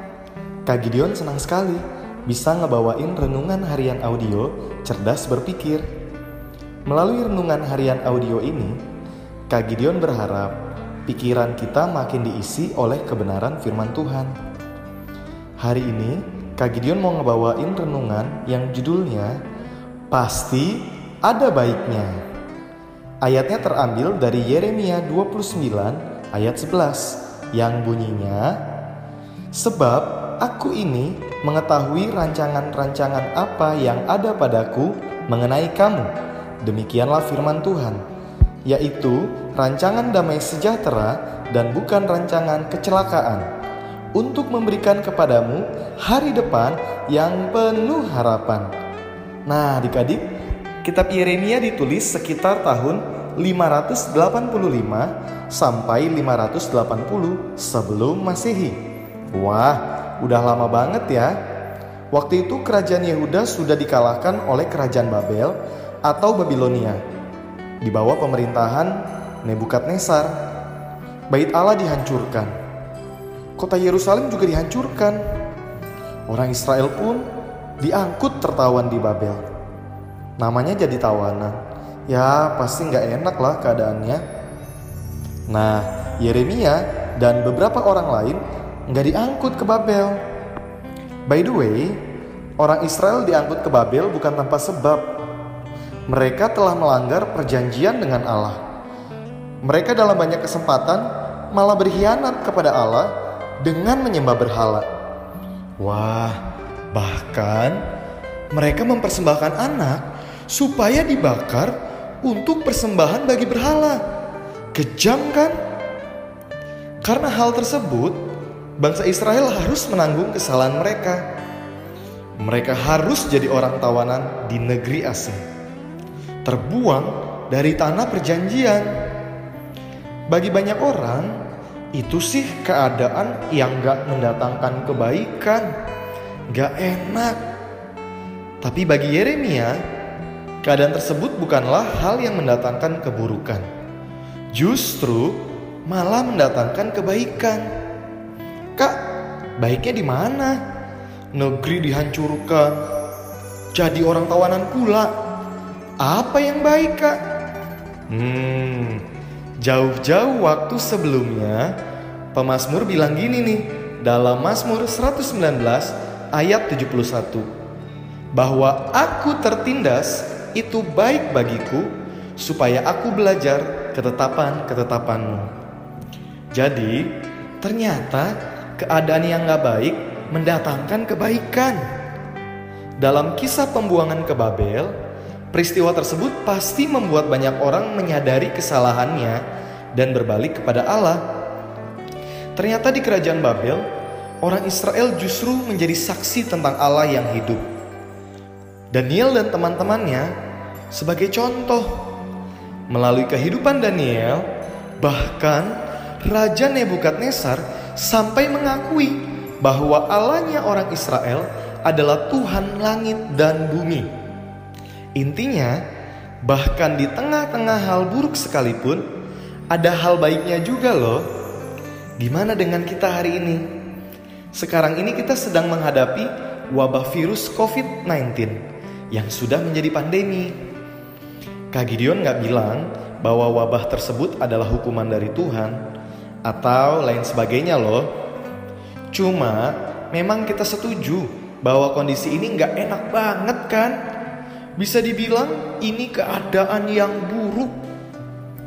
Kak Gideon senang sekali bisa ngebawain renungan harian audio cerdas berpikir. Melalui renungan harian audio ini, Kak Gideon berharap pikiran kita makin diisi oleh kebenaran firman Tuhan. Hari ini, Kak Gideon mau ngebawain renungan yang judulnya Pasti Ada Baiknya. Ayatnya terambil dari Yeremia 29 ayat 11 yang bunyinya Sebab aku ini mengetahui rancangan-rancangan apa yang ada padaku mengenai kamu. Demikianlah firman Tuhan, yaitu rancangan damai sejahtera dan bukan rancangan kecelakaan, untuk memberikan kepadamu hari depan yang penuh harapan. Nah, adik-adik, kitab Yeremia ditulis sekitar tahun 585 sampai 580 sebelum Masehi. Wah, udah lama banget ya. Waktu itu kerajaan Yehuda sudah dikalahkan oleh kerajaan Babel atau Babilonia di bawah pemerintahan Nebukadnezar. Bait Allah dihancurkan. Kota Yerusalem juga dihancurkan. Orang Israel pun diangkut tertawan di Babel. Namanya jadi tawanan. Ya pasti nggak enak lah keadaannya. Nah, Yeremia dan beberapa orang lain nggak diangkut ke Babel. By the way, orang Israel diangkut ke Babel bukan tanpa sebab. Mereka telah melanggar perjanjian dengan Allah. Mereka dalam banyak kesempatan malah berkhianat kepada Allah dengan menyembah berhala. Wah, bahkan mereka mempersembahkan anak supaya dibakar untuk persembahan bagi berhala. Kejam kan? Karena hal tersebut, bangsa Israel harus menanggung kesalahan mereka. Mereka harus jadi orang tawanan di negeri asing, terbuang dari tanah perjanjian. Bagi banyak orang, itu sih keadaan yang gak mendatangkan kebaikan, gak enak. Tapi bagi Yeremia, keadaan tersebut bukanlah hal yang mendatangkan keburukan. Justru malah mendatangkan kebaikan. Kak, baiknya di mana? Negeri dihancurkan, jadi orang tawanan pula. Apa yang baik, Kak? Hmm, jauh-jauh waktu sebelumnya, pemazmur bilang gini nih, dalam Mazmur 119 ayat 71, bahwa aku tertindas itu baik bagiku, supaya aku belajar ketetapan-ketetapanmu. Jadi, ternyata keadaan yang gak baik mendatangkan kebaikan. Dalam kisah pembuangan ke Babel, peristiwa tersebut pasti membuat banyak orang menyadari kesalahannya dan berbalik kepada Allah. Ternyata di kerajaan Babel, orang Israel justru menjadi saksi tentang Allah yang hidup. Daniel dan teman-temannya sebagai contoh Melalui kehidupan Daniel, bahkan Raja Nebukadnezar sampai mengakui bahwa Allahnya orang Israel adalah Tuhan langit dan bumi. Intinya, bahkan di tengah-tengah hal buruk sekalipun, ada hal baiknya juga loh. Gimana dengan kita hari ini? Sekarang ini kita sedang menghadapi wabah virus COVID-19 yang sudah menjadi pandemi. Kak Gideon nggak bilang bahwa wabah tersebut adalah hukuman dari Tuhan atau lain sebagainya loh. Cuma memang kita setuju bahwa kondisi ini nggak enak banget kan? Bisa dibilang ini keadaan yang buruk.